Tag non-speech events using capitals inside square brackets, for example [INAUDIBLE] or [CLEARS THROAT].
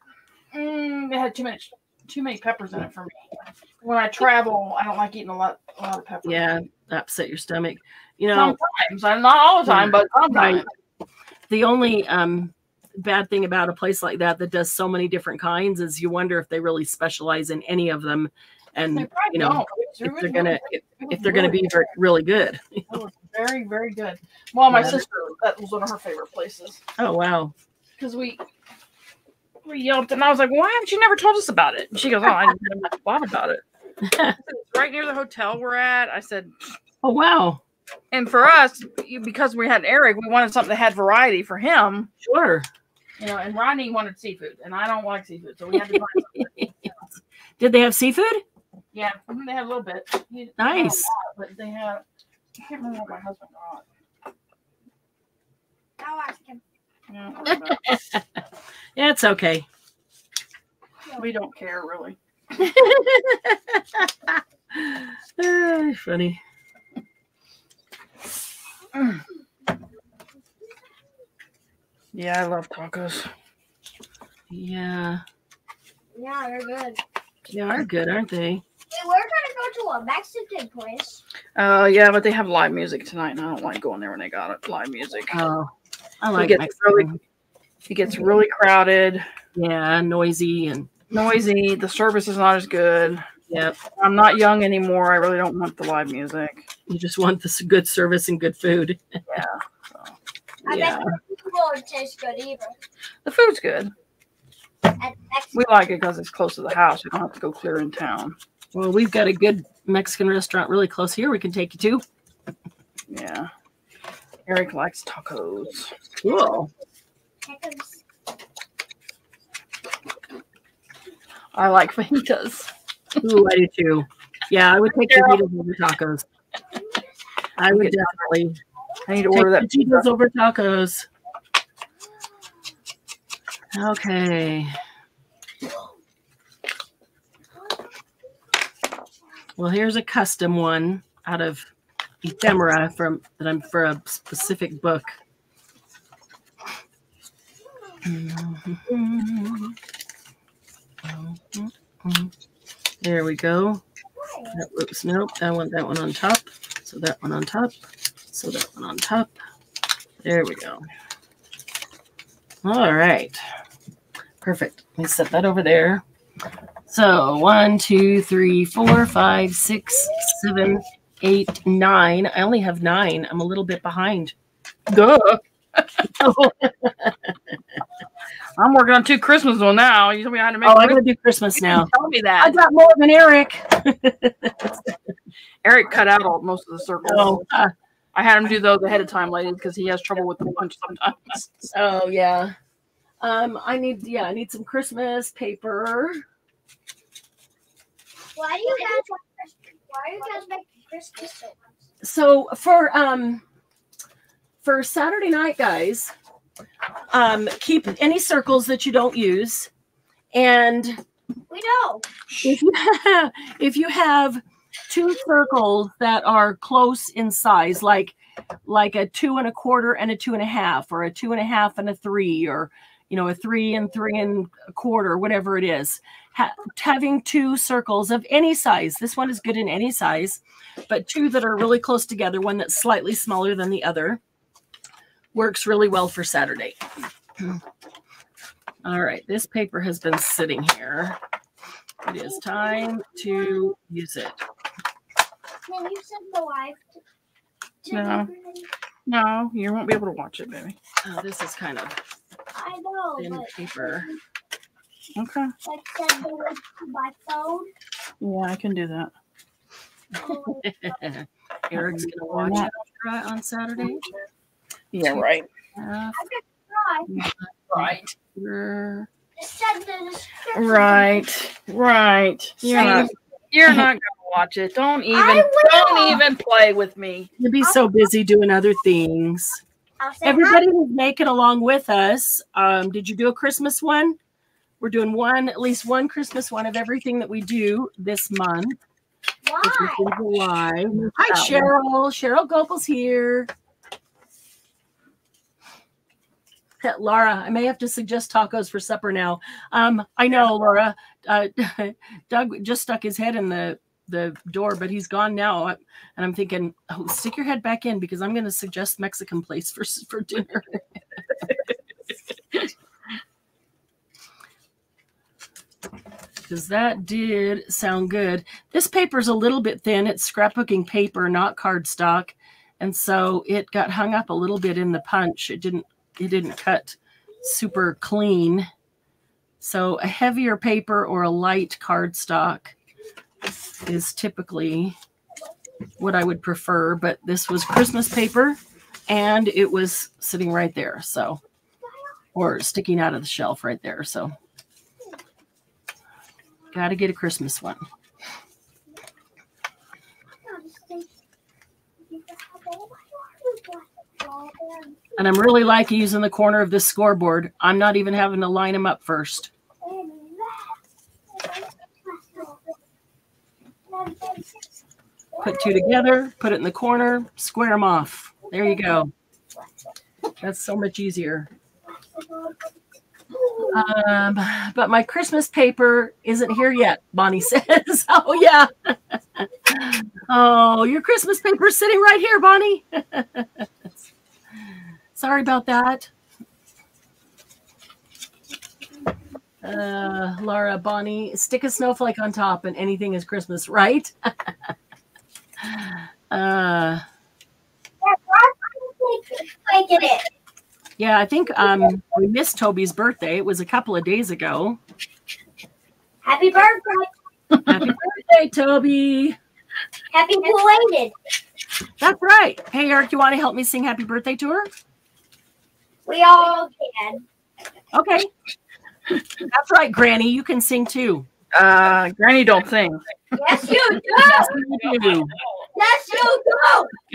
mm, they had too much too many peppers in it for me. When I travel, I don't like eating a lot a lot of peppers. Yeah. Upset your stomach. You know, sometimes. I'm not all the time, but sometimes. the only um bad thing about a place like that that does so many different kinds is you wonder if they really specialize in any of them and you know don't. If really they're gonna if, if they're gonna be ver- really good. Very, very good. Well, my Yeah. sister, that was one of her favorite places Oh wow. because we we yelped, and I was like, "Why haven't you never told us about it?" And she goes, "Oh, I never [LAUGHS] thought about it." I [LAUGHS] said, it's right near the hotel we're at. I said, Oh wow. and for us, because we had Eric, we wanted something that had variety for him, Sure. You know. And Rodney wanted seafood, and I don't like seafood, so we had to find something. [LAUGHS] Did they have seafood? Yeah, I mean, they had a little bit. He- Nice. lot, but they had. I can't remember what my husband got. I'll ask him. Yeah, I don't know. [LAUGHS] Yeah, it's okay. we don't care really. [LAUGHS] Ah, funny. [SIGHS] [CLEARS THROAT] Yeah, I love tacos. Yeah. Yeah, they're good. They are good, aren't they? Hey, we're gonna go to a Mexican place. Uh, yeah, but they have live music tonight, and I don't like going there when they got it live music. Oh, I It like gets really, it gets really crowded, Yeah, noisy and noisy. The service is not as good. yep. I'm not young anymore. I really don't want the live music. You just want this good service and good food. I Yeah. bet the food won't taste good either. The food's good. We like it because it's close to the house. We don't have to go clear in town. Well, we've got a good Mexican restaurant really close here. We can take you to. Yeah. Eric likes tacos. Cool. Tacos. I like fajitas. Ooh, I do too. Yeah, I would take Carol. fajitas over tacos. I would definitely I need to take order that. fajitas over tacos. Okay. Well, here's a custom one out of ephemera from that I'm for a specific book. There we go. That, oops, nope. I want that one on top. So that one on top. So that one on top. There we go. All right. Perfect. Let me set that over there. So one, two, three, four, five, six, seven, eight, nine. I only have nine. I'm a little bit behind. Duh. [LAUGHS] I'm working on two Christmas one now. You told me I had to make. Oh, I'm gonna do Christmas now. Tell me that. I got more than Eric. [LAUGHS] Eric cut out all, most of the circles. Oh, uh, I had him do those ahead of time, ladies, because he has trouble with the punch sometimes. [LAUGHS] oh yeah. Um, I need yeah, I need some Christmas paper. Why do you guys want Christmas? Why are you guys making Christmas so much? So for um for Saturday night, guys, um, keep any circles that you don't use, and We know. if you have, [LAUGHS] if you have two circles that are close in size, like like a two and a quarter and a two and a half, or a two and a half and a three, or you know a three and three and a quarter, whatever it is, ha- having two circles of any size. This one is good in any size, but two that are really close together, one that's slightly smaller than the other, works really well for Saturday. [CLEARS THROAT] All right, this paper has been sitting here. It is time to use it. Can you send the wife to, to No. No, you won't be able to watch it, baby. Oh, this is kind of I know, thin but paper. Okay. like send the link to my phone. Yeah, I can do that. [LAUGHS] Eric's gonna watch it right on Saturday. Yeah, right. Uh, try. right. Here. Just send the description. Right. Right. You're Same. not. You're [LAUGHS] not gonna watch it. Don't even. Don't even play with me. You'll be so busy doing other things. Everybody who's making along with us, um, did you do a Christmas one? We're doing one, at least one Christmas one of everything that we do this month. hi. Why? July. Hi, That Cheryl. Cheryl Gopel's here. Hey, Laura, I may have to suggest tacos for supper now. Um, I know, Laura. Uh, [LAUGHS] Doug just stuck his head in the the door, but he's gone now. And I'm thinking, oh, stick your head back in because I'm going to suggest Mexican place for [LAUGHS] for dinner. [LAUGHS] Because that did sound good. This paper's a little bit thin. It's scrapbooking paper, not cardstock, and so it got hung up a little bit in the punch. It didn't. It didn't cut super clean. So a heavier paper or a light cardstock is typically what I would prefer. But this was Christmas paper, and it was sitting right there. So, or sticking out of the shelf right there. So. Got to get a Christmas one. And I'm really liking using the corner of this scoreboard. I'm not even having to line them up first. Put two together, put it in the corner, square them off. There you go. That's so much easier. Um, but my Christmas paper isn't here yet, Bonnie [LAUGHS] says. oh, yeah. [LAUGHS] oh, your Christmas paper is sitting right here, Bonnie. [LAUGHS] Sorry about that. [LAUGHS] Uh, Laura, Bonnie, stick a snowflake on top and anything is Christmas, right? [LAUGHS] uh, yeah, I think um, we missed Toby's birthday. It was a couple of days ago. Happy birthday. Happy birthday, Toby. Happy belated. That's right. Hey, Eric, you want to help me sing happy birthday to her? We all can. Okay. That's right, Granny. You can sing too. Uh, Granny don't sing. Yes, you do. Yes, you do. Yes, you do.